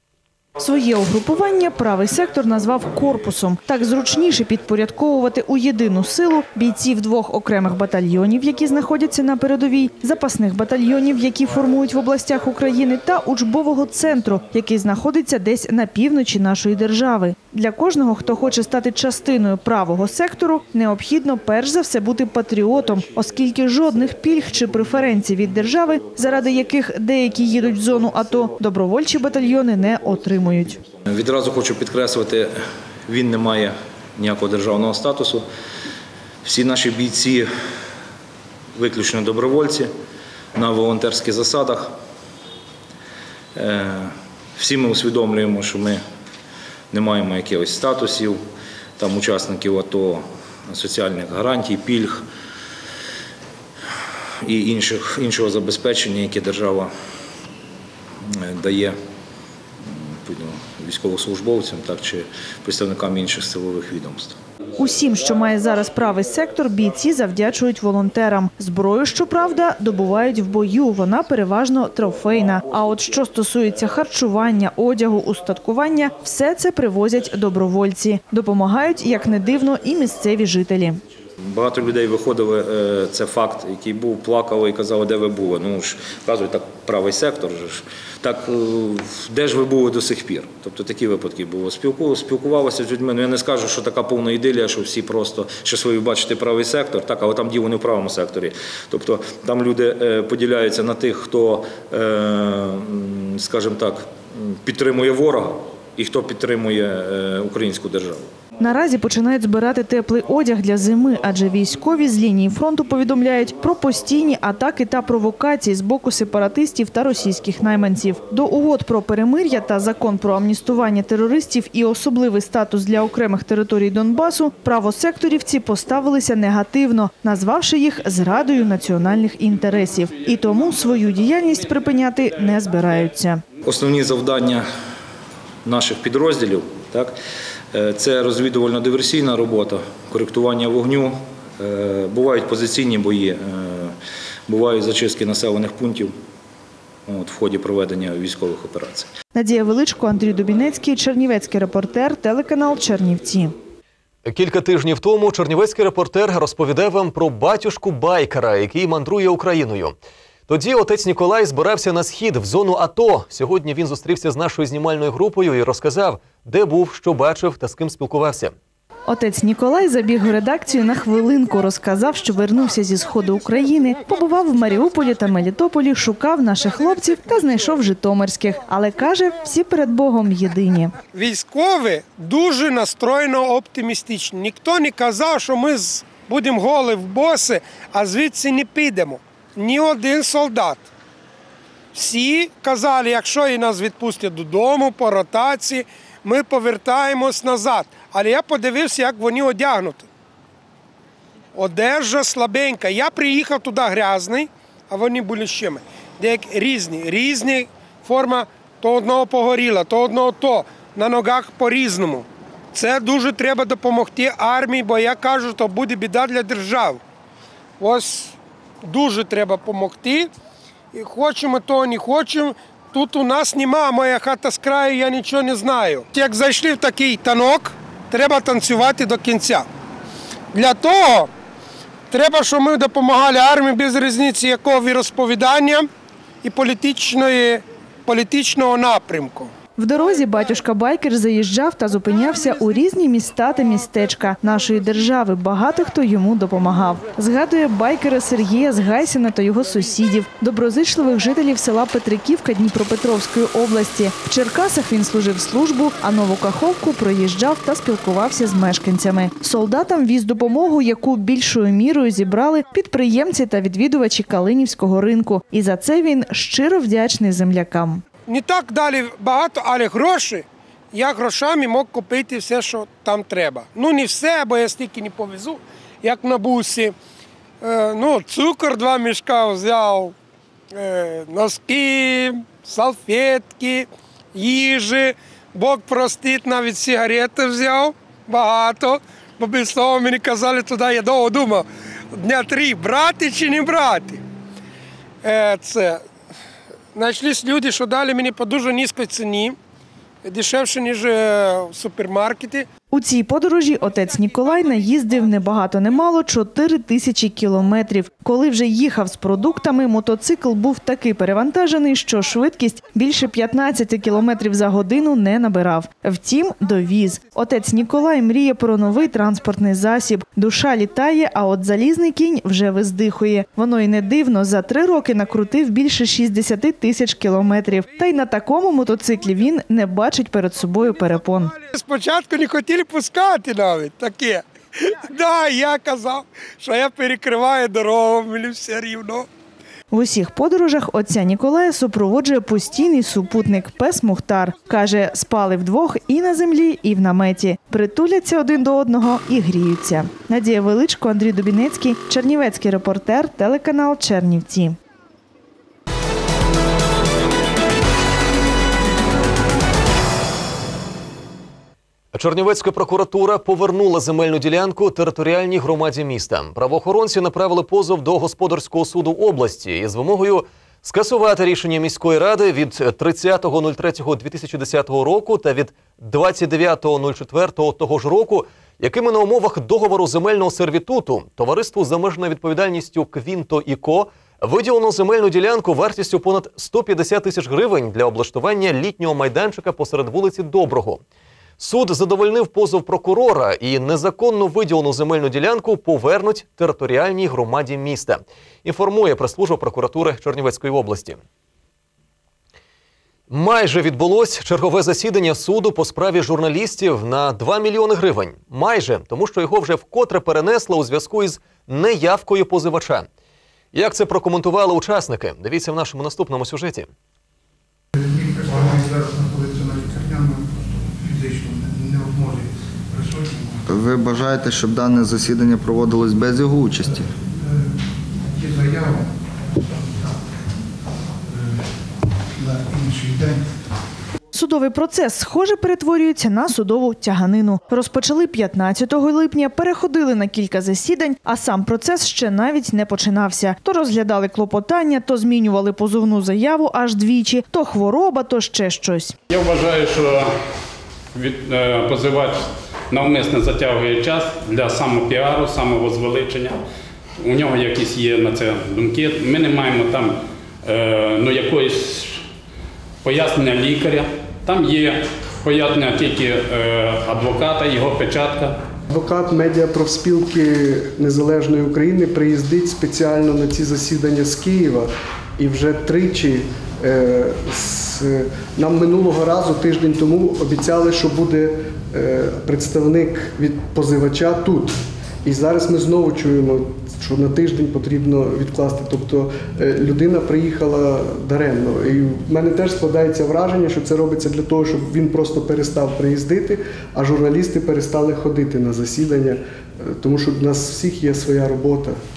Своє угрупування правий сектор назвав корпусом. Так зручніше підпорядковувати у єдину силу бійців двох окремих батальйонів, які знаходяться на передовій, запасних батальйонів, які формують в областях України, та учбового центру, який знаходиться десь на півночі нашої держави. Для кожного, хто хоче стати частиною правого сектору, необхідно перш за все бути патріотом, оскільки жодних пільг чи преференцій від держави, заради яких деякі їдуть в зону АТО, добровольчі батальйони не отримують. Відразу хочу підкреслити, він не має ніякого державного статусу. Всі наші бійці виключно добровольці на волонтерських засадах. Е, Всі ми усвідомлюємо, що ми не маємо якихось статусів, там учасників АТО, соціальних гарантій, пільг і інших, іншого забезпечення, яке держава е, дає військовослужбовцям, так чи представникам інших силових відомств. Усім, що має зараз правий сектор, бійці завдячують волонтерам. Зброю, щоправда, добувають в бою. Вона переважно трофейна. А от що стосується харчування, одягу, устаткування, все це привозять добровольці. Допомагають, як не дивно, і місцеві жителі. Багато людей виходили, е, це факт, який був, плакали і казали, де ви були. Ну ж кажуть, так правий сектор. ж. Так е, де ж ви були до сих пір? Тобто такі випадки були. Спілку, спілкувалися з людьми. Ну я не скажу, що така повна ідилія, що всі просто щасливі бачити правий сектор, так, але там діло не в правому секторі. Тобто там люди е, поділяються на тих, хто, скажімо так, підтримує ворога і хто підтримує українську державу. Наразі починають збирати теплий одяг для зими, адже військові з лінії фронту повідомляють про постійні атаки та провокації з боку сепаратистів та російських найманців. До угод про перемир'я та закон про амністування терористів і особливий статус для окремих територій Донбасу правосекторівці поставилися негативно, назвавши їх зрадою національних інтересів, і тому свою діяльність припиняти не збираються. Основні завдання наших підрозділів так, це розвідувально-диверсійна робота, коректування вогню, е, бувають позиційні бої, е, бувають зачистки населених пунктів от, в ході проведення військових операцій. Надія Величко, Андрій Дубінецький, Чернівецький репортер, телеканал Чернівці. Кілька тижнів тому чернівецький репортер розповідав вам про батюшку байкера, який мандрує Україною. Тоді отець Ніколай збирався на схід в зону АТО. Сьогодні він зустрівся з нашою знімальною групою і розказав, де був, що бачив та з ким спілкувався. Отець Ніколай забіг у редакцію на хвилинку. Розказав, що вернувся зі сходу України, побував в Маріуполі та Мелітополі, шукав наших хлопців та знайшов житомирських. Але каже, всі перед Богом єдині. військові дуже настроєно оптимістичні. Ніхто не казав, що ми з- будемо голі в боси, а звідси не підемо. Ні один солдат. Всі казали, якщо і нас відпустять додому по ротації, ми повертаємось назад. Але я подивився, як вони одягнуті. Одежа слабенька. Я приїхав туди грязний, а вони були з чим. Деякі різні, різні форма то одного погоріла, то одного то. На ногах по-різному. Це дуже треба допомогти армії, бо я кажу, то буде біда для держав. Ось дуже треба допомогти. І хочемо того, не хочемо. Тут у нас нема, моя хата з краю, я нічого не знаю. Як зайшли в такий танок, треба танцювати до кінця. Для того треба, щоб ми допомагали армії без різниці якого віросповідання і політичної, політичного напрямку. В дорозі батюшка Байкер заїжджав та зупинявся у різні міста та містечка нашої держави. Багато хто йому допомагав. Згадує байкера Сергія з Гайсіна та його сусідів, доброзичливих жителів села Петриківка Дніпропетровської області. В Черкасах він служив службу, а нову каховку проїжджав та спілкувався з мешканцями. Солдатам віз допомогу, яку більшою мірою зібрали підприємці та відвідувачі Калинівського ринку. І за це він щиро вдячний землякам. Не так далі багато, але гроші. Я грошами мог купити все, що там треба. Ну не все, бо я стільки не повезу, як на бусі. Е, ну, цукор два мішка взяв, е, носки, салфетки, їжі. Бог простить, навіть сигарети взяв багато. Бо без того мені казали туди, я довго думав, дня три брати чи не брати. Е, це Знайшлись люди, що дали мені по дуже низькій ціні, дешевше, ніж е, в супермаркеті. У цій подорожі отець Ніколай наїздив небагато немало 4 тисячі кілометрів. Коли вже їхав з продуктами, мотоцикл був таки перевантажений, що швидкість більше 15 кілометрів за годину не набирав. Втім, довіз. Отець Ніколай мріє про новий транспортний засіб. Душа літає, а от залізний кінь вже виздихує. Воно й не дивно. За три роки накрутив більше 60 тисяч кілометрів. Та й на такому мотоциклі він не бачить перед собою перепон. Спочатку не хотіли пускати навіть таке. Да, я казав, що я перекриваю дорогу, мені все рівно. В усіх подорожах отця Ніколая супроводжує постійний супутник пес Мухтар. Каже, спали вдвох і на землі, і в наметі. Притуляться один до одного і гріються. Надія Величко, Андрій Дубінецький, Чернівецький репортер, телеканал Чернівці. Чернівецька прокуратура повернула земельну ділянку територіальній громаді міста. Правоохоронці направили позов до господарського суду області із вимогою скасувати рішення міської ради від 30.03.2010 року та від 29.04 того ж року, якими на умовах договору земельного сервітуту товариству з обмеженою відповідальністю Квінто і Ко виділено земельну ділянку вартістю понад 150 тисяч гривень для облаштування літнього майданчика посеред вулиці Доброго. Суд задовольнив позов прокурора і незаконно виділену земельну ділянку повернуть територіальній громаді міста. Інформує прес-служба прокуратури Чернівецької області. Майже відбулось чергове засідання суду по справі журналістів на 2 мільйони гривень. Майже, тому що його вже вкотре перенесли у зв'язку із неявкою позивача. Як це прокоментували учасники? Дивіться в нашому наступному сюжеті. Мій представник зараз знаходиться на лікарняному, просто фізично не, не може присутній. Ви бажаєте, щоб дане засідання проводилось без його участі? Є заява е, на інший день. Судовий процес, схоже, перетворюється на судову тяганину. Розпочали 15 липня, переходили на кілька засідань, а сам процес ще навіть не починався. То розглядали клопотання, то змінювали позовну заяву аж двічі, то хвороба, то ще щось. Я вважаю, що від, е, позивач навмисно затягує час для самопіару, самовозвеличення. У нього якісь є на це думки. Ми не маємо там е, ну, якоїсь пояснення лікаря. Там є пояснення тільки е, адвоката, його печатка. Адвокат медіапрофспілки Незалежної України приїздить спеціально на ці засідання з Києва і вже тричі е, нам минулого разу, тиждень тому, обіцяли, що буде представник від позивача тут. І зараз ми знову чуємо, що на тиждень потрібно відкласти. Тобто е, людина приїхала даремно. І в мене теж складається враження, що це робиться для того, щоб він просто перестав приїздити, а журналісти перестали ходити на засідання, е, тому що в нас всіх є своя робота.